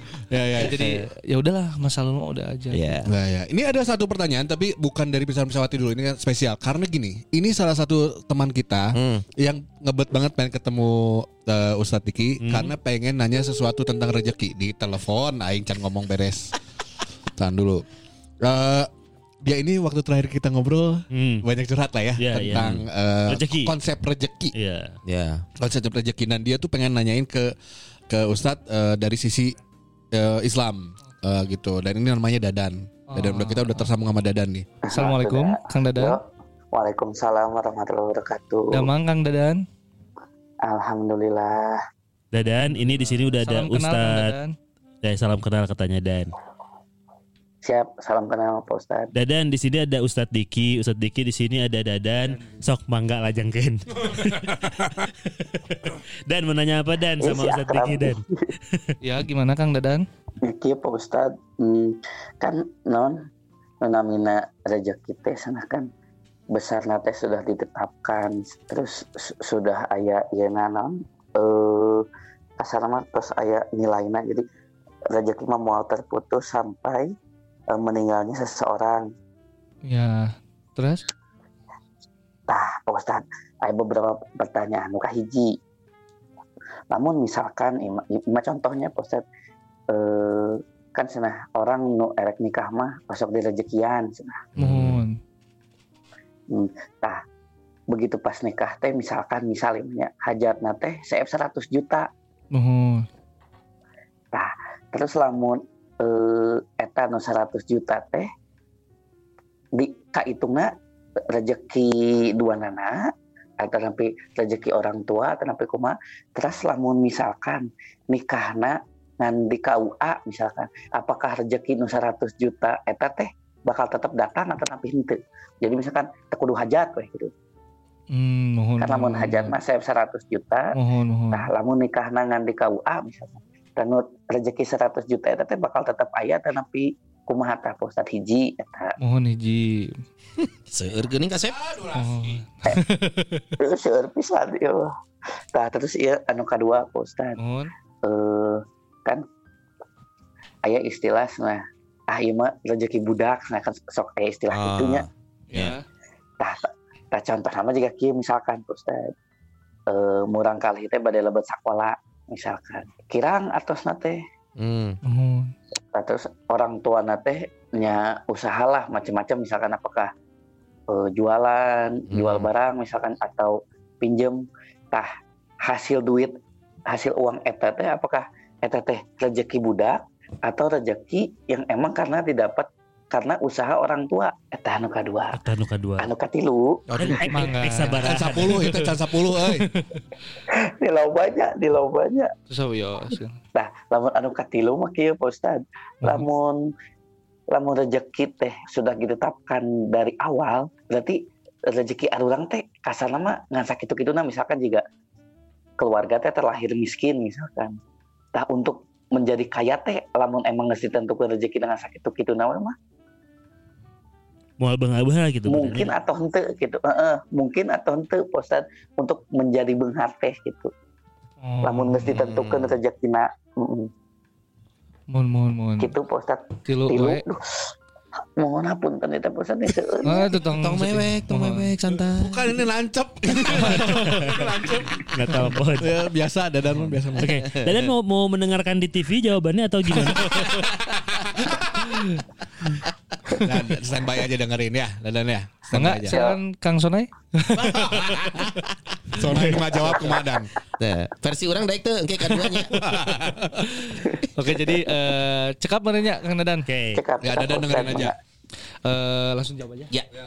Ya ya. jadi ya udahlah masa lalu mah udah aja Iya. Ya. Nah, ya. Ini ada satu pertanyaan tapi bukan dari pesan pesawat dulu ini kan spesial karena gini ini salah satu teman kita Hmm. yang ngebet banget pengen ketemu eh, Ustadz Diki Hmm. karena pengen nanya sesuatu tentang rejeki di telepon Aing can ngomong beres tahan dulu Eh, dia ini waktu terakhir kita ngobrol Hmm. banyak curhat lah ya Iya, iya. tentang eh, Rejeki. konsep rejeki Iya. Ya. konsep rejeki dan dia tuh pengen nanyain ke ke Ustadz eh, dari sisi eh, Islam eh, gitu dan ini namanya Dadan. Dadan udah kita udah tersambung sama Dadan nih. Assalamualaikum, Kang Dadan. Waalaikumsalam warahmatullahi wabarakatuh. Damang, Kang Dadan. Alhamdulillah. Dadan, ini di sini udah ada Salam kenal, Ya, Kang Ustadz. Dadan. Eh, salam kenal katanya Dan. Siap, salam kenal Pak Ustadz. Dadan di sini ada Ustadz Diki, Ustadz Diki di sini ada Dadan. Sok mangga lajangkeun. dan menanya apa Dan sama Eh, si Ustadz Diki Akram. Dan? Ya, gimana Kang Dadan? Iki Pak Ustadz, hmm, kan non nonamina rezeki teh sana kan besar nate sudah ditetapkan terus su- sudah aya yeuna non eh kasar mah terus aya nilainya jadi rezeki mah moal terputus sampai eh, meninggalnya seseorang Ya, terus Tah, Pak Ustadz, ada beberapa pertanyaan. Nuka hiji. Namun misalkan, ima, ima contohnya Pak Ustadz, eh, kan senah orang nu erek nikah mah masuk di rezekian. Senah. mohon. Hmm, nah, Begitu pas nikah teh misalkan misalnya hajatna teh CF 100 juta. Nah, Mohon. Terus lamun eh, eta nu 100 juta teh di kahitungna rezeki dua nana atau sampai rezeki orang tua atau sampai kuma terus lamun misalkan nikahna ngan di KUA misalkan apakah rezeki nu 100 juta eta teh bakal tetap datang atau sampai henteu jadi misalkan tekudu hajat weh gitu Hmm, mohon. kan lamun mohon, hajat mah saya 100 juta Mohon, mohon. Nah, lamun nikah nangan di KUA misalnya, dan rezeki 100 juta itu teh bakal tetap ayat tapi kumaha tah Pak Ustadz hiji eta. Mohon hiji. Seueur geuning kasep. Mohon. Terus seueur pisan ieu. Tah terus ieu anu kedua Pak Ustadz. Mohon. Eh, kan aya istilah nah ah ieu mah rezeki budak nah kan sok aya istilah Ah. itu nya. Ya. Tah tah Nah, contoh sama juga kieu misalkan Pak Ustadz. Eh, murang kali teh badai lebet sakola misalkan. Kirang atos nate Hmm. Mohon. Nah, terus orang tua nate nya usahalah macam-macam misalkan apakah eh, jualan, jual barang misalkan atau pinjem tah hasil duit hasil uang eta teh apakah eta teh rezeki budak atau rezeki yang emang karena didapat karena usaha orang tua eta anu kadua Atan nu kadua. anu katilu Eh, mangga. eh, sabaraha. Can 10 itu eh. can 10 euy. di lobanya di lobanya Terus apa ya? Sil? Nah, lamun anu katilu mah kieu Pak Ustad. Hmm. Lamun lamun rezeki teh sudah ditetapkan dari awal, berarti rezeki arurang teh kasarna mah ngan sakitu-kituna misalkan juga keluarga teh terlahir miskin misalkan. Tah untuk menjadi kaya teh lamun emang geus ditentukeun rezeki dengan sakitu-kituna we mah Moal beungah-beungah gitu. mungkin atau henteu gitu. Heeh, mungkin atau henteu Pak Ustad untuk menjadi beunghar teh gitu. Oh, Lamun geus ditentukeun Hmm. rezekina. Heeh. Mohon, mohon, mohon. Gitu Pak Ustad. Tilu tilu we. duh. mohon ampun kan itu pusat nih seueur. Ah, tutong. Tong mewek, tong Mohon. mewek santai. Bukan ini lancep. Enggak telepon. Ya, biasa Dadan mah biasa. Oke, Dadan mau mau mendengarkan di TV jawabannya atau gimana? Nah, standby aja dengerin ya, Dadan ya. Enggak, Standby aja. silakan Kang Sonai. Soalnya cuma jawab kemadan. Nah, versi orang daik tuh engke kaduanya. Oke, jadi eh, cekap menanya Kang Dadan. Oke. Cekap, Ya, cekap, Dadan Pak dengerin Ustad. aja. Eh, langsung jawab aja. Ya.